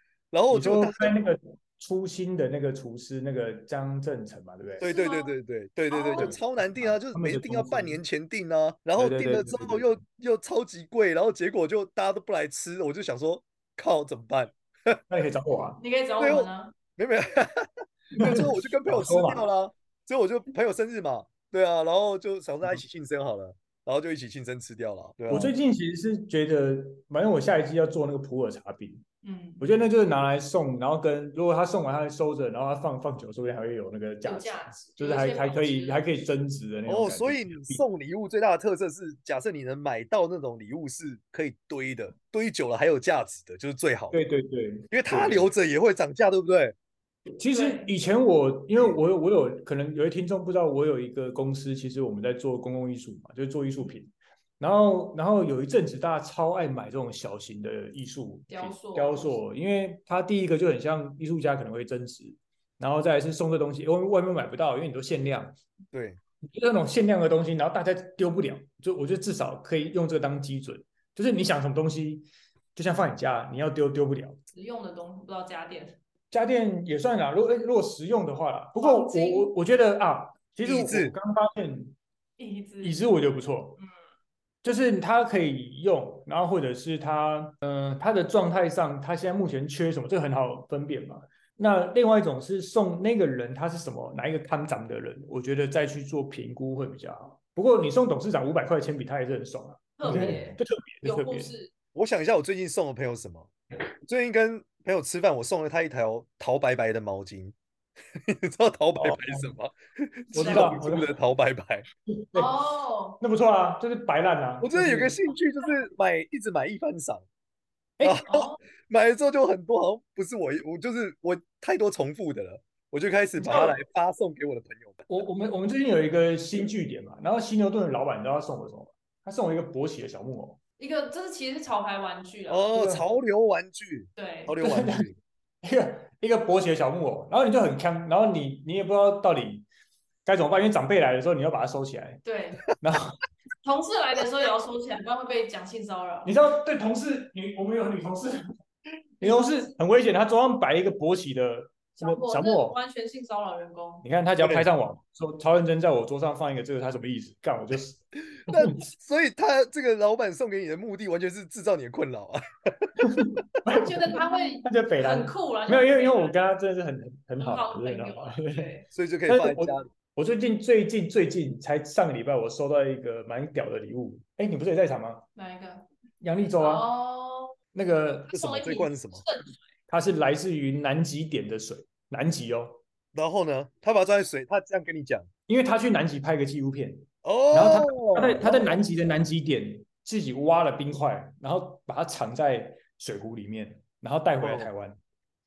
然后你就就大，跟那个初心的那个厨师那个张正成嘛，对不对对？对吗对对对对对对，就哦超难订啊，就是他们没的订要工半资年前订啊，然后对对订对了对之对后对又又超级贵，然后结果就大家都不来吃，我就想说，靠，怎么办？那你可以找我啊。你可以找我对们啊。没有 没有，没有，最后我就跟朋友吃早说嘛嗯掉了啊，最后我就朋友生日嘛，对啊，然后就想说一起庆生好了，然后就一起庆生吃掉了，对啊我，最近其实是觉得，反正我下一季要做那个普洱茶饼，嗯，我觉得那就是拿来送，然后跟如果他送完他收着，然后他放放久，说不定还会有那个价有值，价值，就是有一还些还保可以值还可以增值的那种感哦，觉。所以你送礼物最大的特色是，假设你能买到那种礼物是可以堆的，堆久了还有价值的，就是最好的，对对对，因为它对留着也会涨价，对不对？其实以前我，因为嗯我有我有可能有些听众不知道，我有一个公司，其实我们在做公共艺术嘛，就是做艺术品。然后，然后有一阵子大家超爱买这种小型的艺术品雕塑啊雕塑，因为它第一个就很像艺术家可能会增值，然后再来是送这东西，外外面买不到，因为你都限量，对，就那种限量的东西，然后大家丢不了，就我觉得至少可以用这个当基准，就是你想什么东西，就像放你家，你要丢丢不了，实用的东西，不知道家电。家电也算啦，如果如果实用的话啦。不过黄我金我我觉得啊，其实椅我子刚发现椅子，椅子我觉得不错，嗯就是它可以用，然后或者是它嗯、呃它的状态上，它现在目前缺什么，这个很好分辨嘛。那另外一种是送那个人他是什么哪一个看长的人，我觉得再去做评估会比较好。不过你送董事长五百块铅笔，他也是很爽啊，特对别就特别有就特故别。事，我想一下，我最近送了朋友什么？最近跟朋友吃饭，我送了他一条陶白白的毛巾， 你知道陶白白是什么？哦七我知老道我珠知道的陶白白。对哦，那不错啊，就是白烂啊。我真的有就个是兴趣，就是买一直买一番赏，哎然后哦买了之后就很多，好像不是我，我就是我太多重复的了，我就开始把哦它来发送给我的朋友们。我我们我们最近有一个新据点嘛，然后犀牛顿的老板你知道他送我什么吗？他送我一个勃起的小木偶，一个这是其实是潮牌玩具啊，哦，对啊潮流玩具，对潮，流玩 具，一个一个勃起的小木偶，然后你就很坑，然后你你也不知道到底该怎么办，因为长辈来的时候你要把它收起来，对，然后 同事来的时候也要收起来，不然会被讲性骚扰你。知道 对同事女我们有女同事，女同事很危险，她桌上摆一个勃起的小我莫小这莫完全性骚扰员 工，你看他只要对拍上网，说超认真在我桌上放一个这个，他什么意思？干我就死。那所以他这个老板送给你的目的，完全是制造你的困扰啊。他觉得他会他就北很兰，酷啦，没有，因为因为我们跟他真的啊是很很很很好，好的朋真的很友好啊，。 对，所以就可以但放是在我家里。我最近最近最近才上个礼拜，我收到一个蛮屌的礼物。哎，你不是也在场吗？哪一个？杨立洲啊，哦，那个这什么送一这瓶罐是什么圣水它是来自于南极点的水，南极哦，然后呢，他把它装在水，他这样跟你讲因为他去南极拍个纪录片，哦。后他在他在南极的南极点自己挖了冰块，然后把它藏在水壶里面，然后带哦回来台湾。